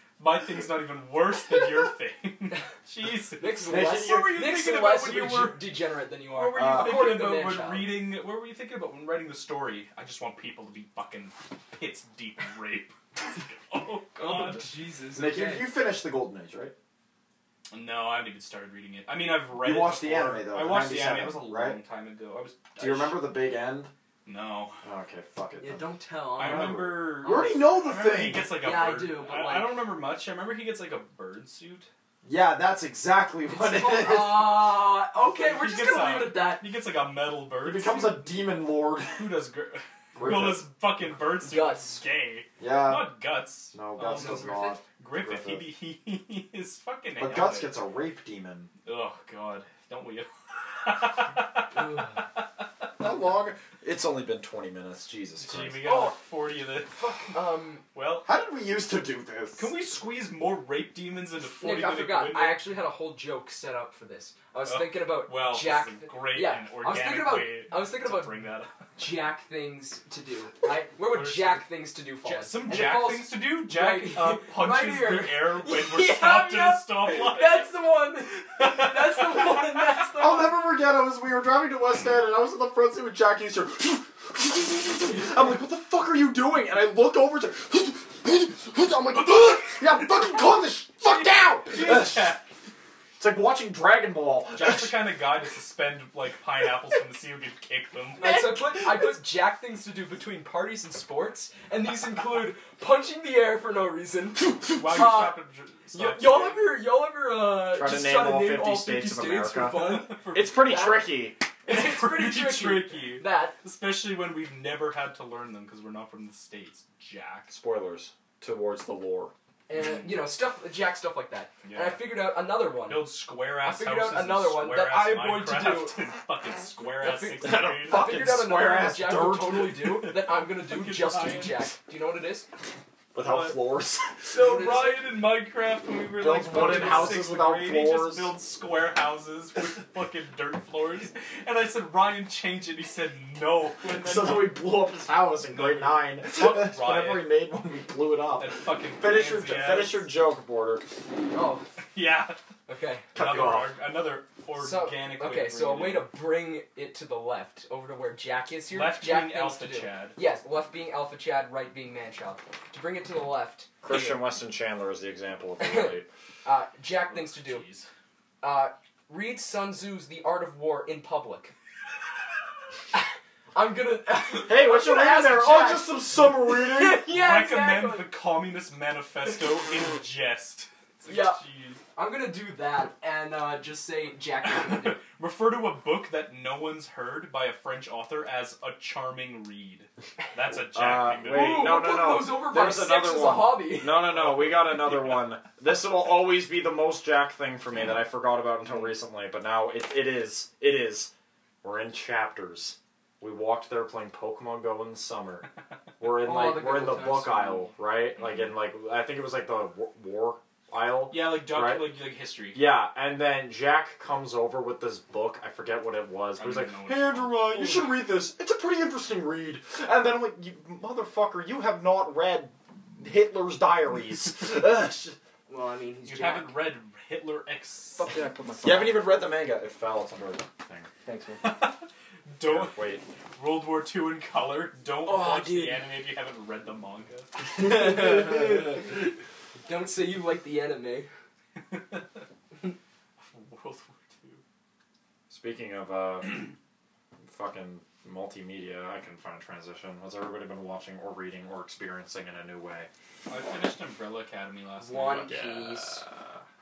my thing's not even worse than your thing. Jesus. Nick's Nick, less, what were you Nick's thinking about less when you of a were- g- degenerate than you What are. were you Uh, according to thinking about when Manchild. reading? What were you thinking about when writing the story? I just want people to be fucking pits deep in rape. oh Oh, god. Jesus. Nick, you, okay. you finished the Golden Age, right? No, I haven't even started reading it. I mean, I've read. You it watched the before. anime, though, I watched the 97, anime. It was a long right? time ago. I was. Do you I sh- remember the Big End? No, Okay, fuck it. Yeah, then. don't tell. I I'm- remember. You already know I the remember He thing. gets like a Yeah, I bird. do, but I, like- I don't remember much. I remember he gets like a bird suit. Yeah, that's exactly what it is. Uh, okay, we're He just gets gonna a- leave it at that. He gets like a metal He bird. becomes suit. a demon lord. Who does? Gr- well, this fucking bird suit Guts. is gay. Yeah. Not guts. Uh, No, Um, Guts no, does not. Griffith. He, be- he, he is fucking. But Guts helmet. gets a rape demon. Oh god, don't we? Ugh. How long? It's only been 20 minutes. Jesus Gee, Christ. we got Oh. like forty of this. um, Well, How did we used to do this? can we squeeze more rape demons into forty Nick, I minute forgot. window? I actually had a whole joke set up for this. I was Oh, thinking about well, Jack. this is a great yeah, and I was organic thinking about. way I was thinking to about bring that up. Jack things to do. Right? Where would Where's Jack things to do fall? Ja- in? some And it Jack falls- things to do. Jack right- uh, punches right here. the air when we're Yeah, stopped yeah. at a stoplight. That's the one. That's the one. That's the I'll one. never forget. I was we were driving to West End, and I was in the front seat with Jackie. And he's I'm like, what the fuck are you doing? And I look over to. I'm like, yeah, fucking calm this sh- fuck down. Jeez, Jack. It's like watching Dragon Ball. Jack's the kind of guy to suspend like pineapples from the sea who can kick them. I, so I put I put Jack things to do between parties and sports, and these include punching the air for no reason. Wow, you Uh, stopped at J- Y- stopped y'all at- ever y'all ever uh, Try to just name try to all name 50 all fifty states states, of for fun? America. For- It's pretty tricky. It's, pretty tricky. That Especially when we've never had to learn them because we're not from the States, Jack. Spoilers towards the lore. and you know stuff Jack stuff like that. And I Yeah. figured out another one. Build square ass I figured out houses. and another one that square-ass I am going to Minecraft do. and fucking square I ass fi- sixth I grade. I fuck- figured Fucking out another one that square-ass Jack would dirt. totally do that I'm gonna do Fucking just to lion. Jack. Do you know what it is? Without What? floors. So Build- Ryan in Minecraft when we were Build like wooden fucking in houses sixth without grade, He floors. just built square houses with fucking dirt floors. And I said, Ryan, change it. He said no. And then so then we blew up his house in grade nine. Fuck Whenever Riot. he made one, we blew it up. that fucking Finish your pansy ass. finish your joke, Border. Oh, Yeah. okay. Cut another you off. org- another So, organic way okay, of so a reading way it. to bring it to the left, over to where Jack is here. left Jack wing things alpha to do. Chad. Yes, left being Alpha Chad, right being Manchild. To bring it to the left, Christian Weston Chandler is the example of the uh, Jack things to do. Jeez. Uh, read Sun Tzu's The Art of War in public. I'm gonna. Hey, what's your name I'm gonna ask there? Oh, Jack. just some summer reading. yeah, Recommend exactly. the Communist Manifesto in jest. It's like, Yeah. jeez. I'm gonna do that and uh, just say Jack. is gonna do it. Refer to a book that no one's heard by a French author as a charming read. That's a Jack Uh, thing to wait, me. Ooh, no, we're no, putting no. Those over by There's six another as a one. hobby. No, no, no. We got another one. This will always be the most Jack thing for me that I forgot about until recently, but now it, it is. It is. We're in chapters. We walked there playing Pokemon Go in the summer. We're in Oh, the like we're in good the old book times. aisle, right? Like in like I think it was like the wa- war aisle. Yeah, like doc, Right. like, like history. Yeah, and then Jack comes over with this book. I forget what it was, but I he's don't like, even know what "Hey, it's Andrew, uh, you should read this. It's a pretty interesting read." And then I'm like, you, "Motherfucker, you have not read Hitler's diaries. Ugh, sh- Well, I mean, he's You Jack. haven't read Hitler X. Fuck yeah, I put my you haven't even read the manga. It fell under the thing. Thanks, man. Don't Yeah, wait. World War II in color. Don't Oh, watch dude. the anime if you haven't read the manga. Don't say you like the anime. World War II. Speaking of uh, fucking multimedia, I couldn't find a transition. What's everybody been watching or reading or experiencing in a new way? I finished Umbrella Academy last One night. Piece.